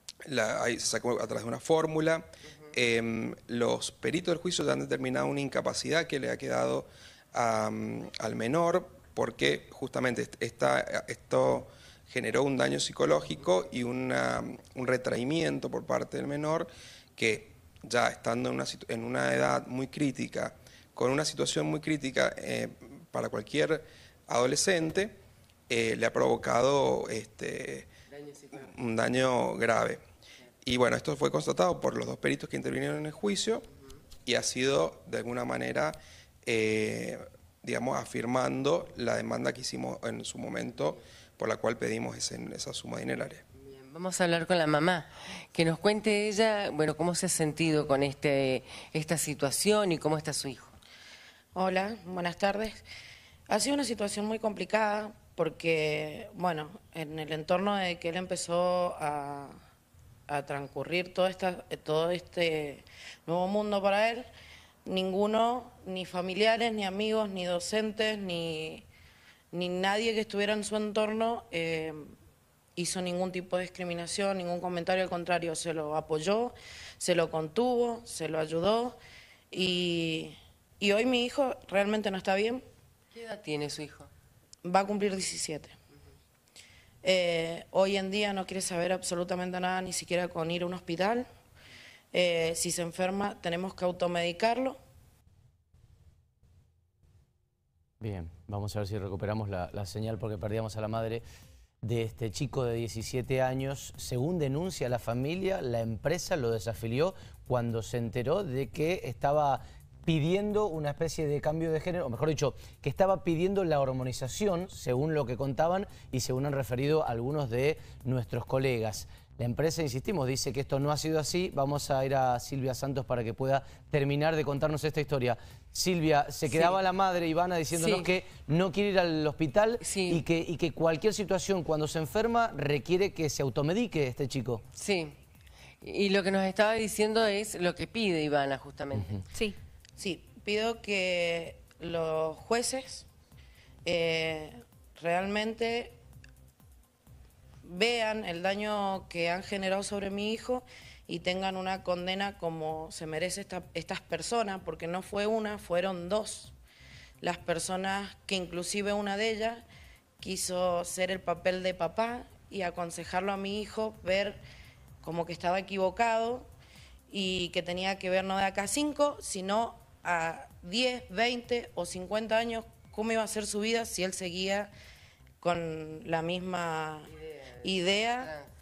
la, ahí se sacó a través de una fórmula. Eh, los peritos del juicio ya han determinado una incapacidad que le ha quedado a, al menor porque justamente est- esta, esto generó un daño psicológico y una- un retraimiento por parte del menor que ya estando en una, en una edad muy crítica, con una situación muy crítica eh, para cualquier adolescente, eh, le ha provocado este, un daño grave. Y bueno, esto fue constatado por los dos peritos que intervinieron en el juicio y ha sido de alguna manera, eh, digamos, afirmando la demanda que hicimos en su momento por la cual pedimos ese- esa suma dineraria. Bien, Vamos a hablar con la mamá, que nos cuente ella, bueno, cómo se ha sentido con este, esta situación y cómo está su hijo. Hola, buenas tardes. Ha sido una situación muy complicada porque, bueno, en el entorno de que él empezó a, a transcurrir todo, esta, todo este nuevo mundo para él, ninguno, ni familiares, ni amigos, ni docentes, ni, ni nadie que estuviera en su entorno eh, hizo ningún tipo de discriminación, ningún comentario, al contrario, se lo apoyó, se lo contuvo, se lo ayudó y, y hoy mi hijo realmente no está bien, ¿Qué edad tiene su hijo? va a cumplir 17. Eh, hoy en día no quiere saber absolutamente nada, ni siquiera con ir a un hospital. Eh, si se enferma, tenemos que automedicarlo. Bien, vamos a ver si recuperamos la, la señal porque perdíamos a la madre de este chico de 17 años. Según denuncia la familia, la empresa lo desafilió cuando se enteró de que estaba pidiendo una especie de cambio de género, o mejor dicho, que estaba pidiendo la hormonización, según lo que contaban y según han referido algunos de nuestros colegas. La empresa, insistimos, dice que esto no ha sido así. Vamos a ir a Silvia Santos para que pueda terminar de contarnos esta historia. Silvia, se quedaba la madre Ivana diciéndonos Sí. que no quiere ir al hospital Sí. y, que, y que cualquier situación cuando se enferma requiere que se automedique este chico. Sí. Y lo que nos estaba diciendo es lo que pide Ivana, justamente. Sí. Sí, pido que los jueces eh, realmente vean el daño que han generado sobre mi hijo y tengan una condena como se merece esta- estas personas, porque no fue una, fueron dos. Las personas que inclusive una de ellas quiso ser el papel de papá y aconsejarlo a mi hijo, ver como que estaba equivocado y que tenía que ver no de acá 5, sino a 10, 20 o 50 años, cómo iba a ser su vida si él seguía con la misma idea.